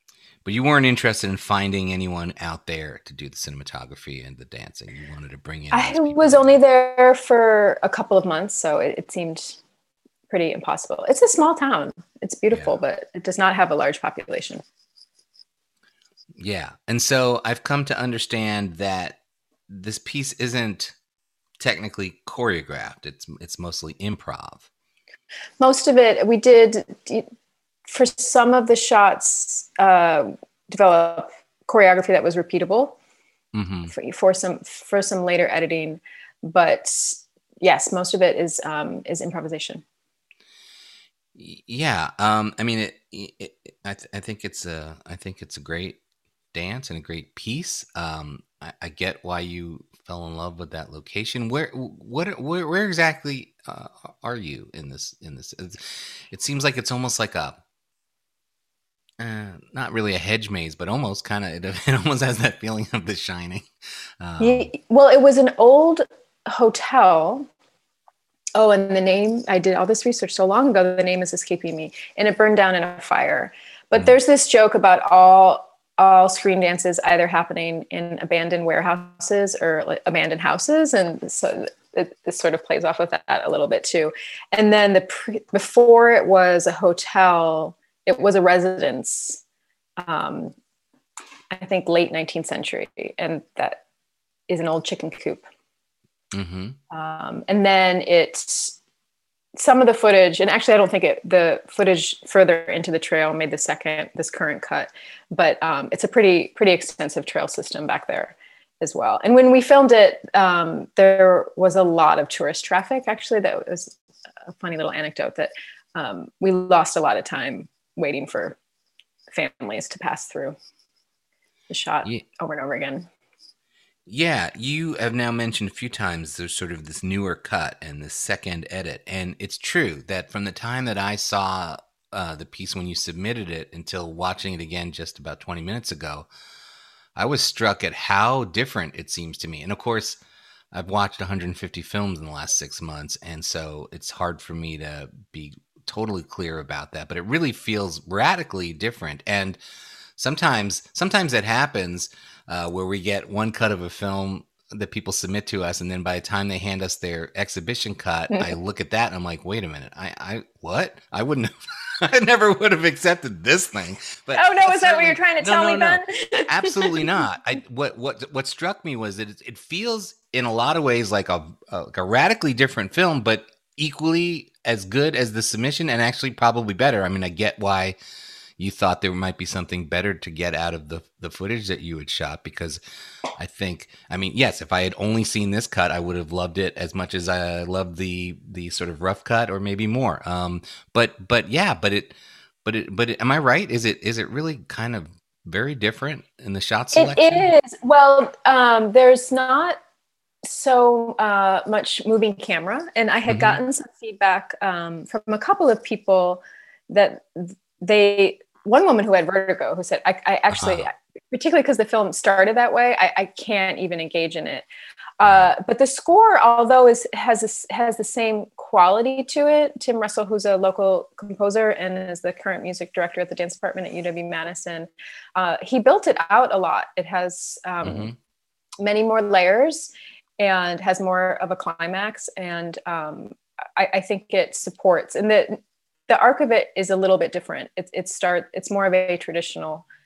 but you weren't interested in finding anyone out there to do the cinematography and the dancing. You wanted to bring in. I was only there for a couple of months, so it, it, seemed pretty impossible. It's a small town. It's beautiful, yeah. but it does not have a large population. Yeah, and so I've come to understand that this piece isn't technically choreographed. It's it's mostly improv. Most of it we did for some of the shots, uh, develop choreography that was repeatable mm-hmm. for, for, some for some later editing. But yes, most of it is um, is improvisation. Yeah, um, I mean, it, it, I, th- I think it's a I think it's a great dance and a great piece. Um, I, I, get why you fell in love with that location. Where what where, where exactly uh, are you in this in this? It seems like it's almost like a uh, not really a hedge maze, but almost kind of. It, it, almost has that feeling of The Shining. Um, well, it was an old hotel. Oh, and the name I did all this research so long ago. The name is escaping me, and it burned down in a fire. But mm. there's this joke about all all screen dances either happening in abandoned warehouses or like abandoned houses, and so it, this sort of plays off of that a little bit too. And then the pre, before it was a hotel it was a residence um, I think late 19th century, and that is an old chicken coop. Mm-hmm. Um, and then it's some of the footage, and actually, I don't think it the footage further into the trail made the second this current cut, but um, it's a pretty pretty extensive trail system back there as well. And when we filmed it, um, there was a lot of tourist traffic. Actually, that was a funny little anecdote that um, we lost a lot of time waiting for families to pass through the shot yeah. over and over again. Yeah, you have now mentioned a few times there's sort of this newer cut and this second edit. And it's true that from the time that I saw uh, the piece when you submitted it until watching it again just about 20 minutes ago, I was struck at how different it seems to me. And of course, I've watched 150 films in the last six months. And so it's hard for me to be totally clear about that. But it really feels radically different. And sometimes, sometimes it happens uh, where we get one cut of a film that people submit to us, and then by the time they hand us their exhibition cut, I look at that and I'm like, wait a minute, I, I what? I wouldn't have. I never would have accepted this thing. But oh no, is that what you're trying to no, tell no, me, no. Ben? Absolutely not. I what what what struck me was that it, it feels in a lot of ways like a, a like a radically different film, but equally as good as the submission, and actually probably better. I mean, I get why you thought there might be something better to get out of the the footage that you had shot because I think I mean yes if I had only seen this cut I would have loved it as much as I loved the the sort of rough cut or maybe more. Um but but yeah but it but it but it, am I right? Is it is it really kind of very different in the shot selection? it is. Well um there's not so uh, much moving camera and i had mm-hmm. gotten some feedback um, from a couple of people that they one woman who had vertigo who said, I, I actually, uh-huh. particularly because the film started that way, I, I, can't even engage in it. Uh, but the score, although is has a, has the same quality to it, Tim Russell, who's a local composer and is the current music director at the dance department at UW Madison, uh, he built it out a lot. It has um, mm-hmm. many more layers and has more of a climax, and um, I, I, think it supports. And the the arc of it is a little bit different. It's it start it's more of a traditional